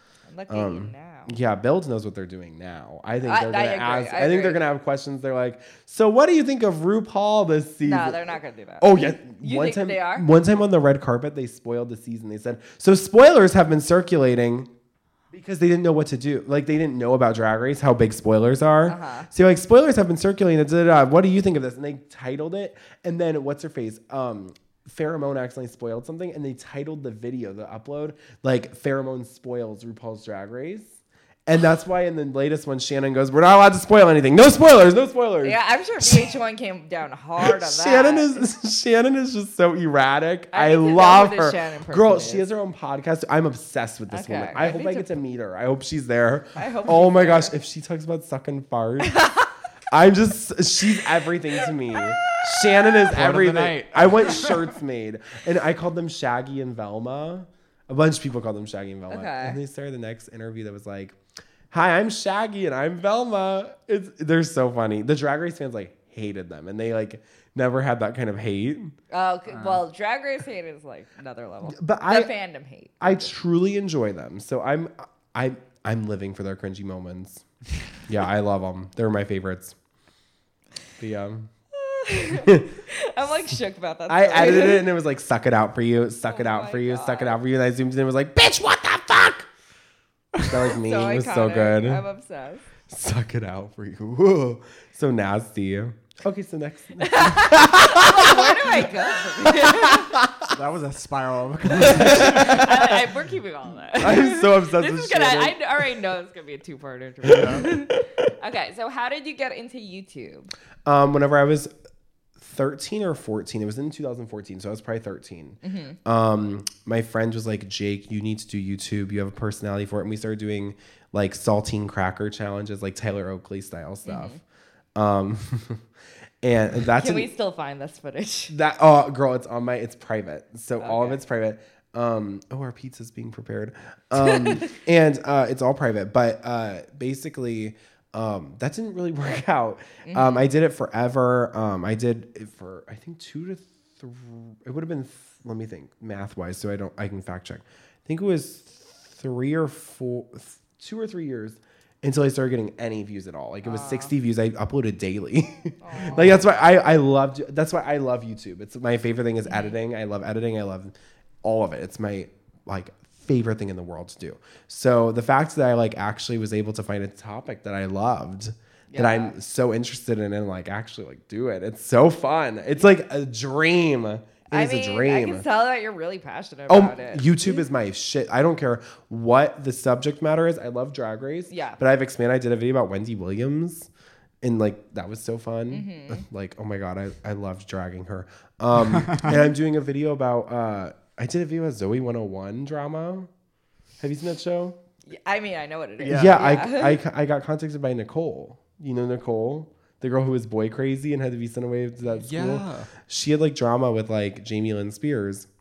Look at you Um, now. yeah, Build knows what they're doing now. I think I- they're I gonna agree, ask. I I, think agree. they're gonna have questions. They're like, so what do you think of RuPaul this season? No, they're not gonna do that. Oh yeah, You one think time they are? one time on the red carpet they spoiled the season. They said so spoilers have been circulating because they didn't know what to do. Like they didn't know about Drag Race how big spoilers are. Uh-huh. So like spoilers have been circulating. Da, da, da. What do you think of this? And they titled it. And then what's her face? Um, Pheromone accidentally spoiled something, and they titled the video, the upload, like Pheromone spoils RuPaul's Drag Race. And that's why in the latest one, Shannon goes, "We're not allowed to spoil anything. No spoilers. No spoilers." Yeah, I'm sure VH1 came down hard on that. Shannon is Shannon is just so erratic. I, I need to know love who this her. Shannon person Girl, is. she has her own podcast. I'm obsessed with this Okay, woman. I, I hope need I to- get to meet her. I hope she's there. I hope Oh she's my there. gosh, if she talks about sucking farts, I'm just she's everything to me. Shannon is the everything. night. I want shirts made, and I called them Shaggy and Velma. A bunch of people called them Shaggy and Velma, Okay. and they started the next interview that was like. Hi, I'm Shaggy and I'm Velma. It's they're so funny. The Drag Race fans like hated them and they like never had that kind of hate. Oh, c- well, Drag Race hate is like another level. But the I- fandom hate. I truly enjoy them. So I'm I I'm living for their cringy moments. yeah, I love them. They're my favorites. The um I'm like shook about that. I story. edited it and it was like suck it out for you, suck it Oh out my for you, suck it God. out for you. And I zoomed in and was like, bitch, what the fuck? That was me. So it was so iconic. good. I'm obsessed. Suck it out for you. Whoa. So nasty. Okay, so next. Where do I go? from here? That was a spiral of I, I, we're keeping all that. I'm so obsessed this with is gonna. Shannon. I already know this is gonna be a two-parter. okay, so how did you get into YouTube? Um, whenever I was 13 or 14, it was in 2014, so I was probably 13. Mm-hmm. Um, my friend was like, Jake, you need to do YouTube. You have a personality for it. And we started doing like saltine cracker challenges, like Taylor Oakley style stuff. Um, and that's Mm-hmm. Can an- we still find this footage? that oh girl, it's on my it's private. So all of Okay. it's private. Um oh our pizza's being prepared. Um and uh it's all private, but uh basically um that didn't really work out. Um I did it forever. Um I did it for I think 2 to 3 it would have been th- let me think math-wise so I don't I can fact check. I think it was 3 or 4 th- 2 or 3 years until I started getting any views at all. Like it was 60 views I uploaded daily. like that's why I I loved that's why I love YouTube. It's my favorite thing is Mm-hmm. editing. I love editing. I love all of it. It's my like favorite thing in the world to do. So the fact that I like actually was able to find a topic that I loved that I'm so interested in and like actually like do it. It's so fun. It's like a dream. It I is mean, a I dream. can tell that you're really passionate Oh, about it. YouTube is my shit. I don't care what the subject matter is. I love Drag Race. Yeah. But I've expanded. I did a video about Wendy Williams, and like that was so fun. Like, oh my god, I I loved dragging her. Um, and I'm doing a video about. Uh, I did a video about Zoe 101 drama. Have you seen that show? I mean, I know what it is. Yeah, I, I I got contacted by Nicole. You know Nicole, the girl who was boy crazy and had to be sent away to that school. Yeah. She had like drama with like Jamie Lynn Spears.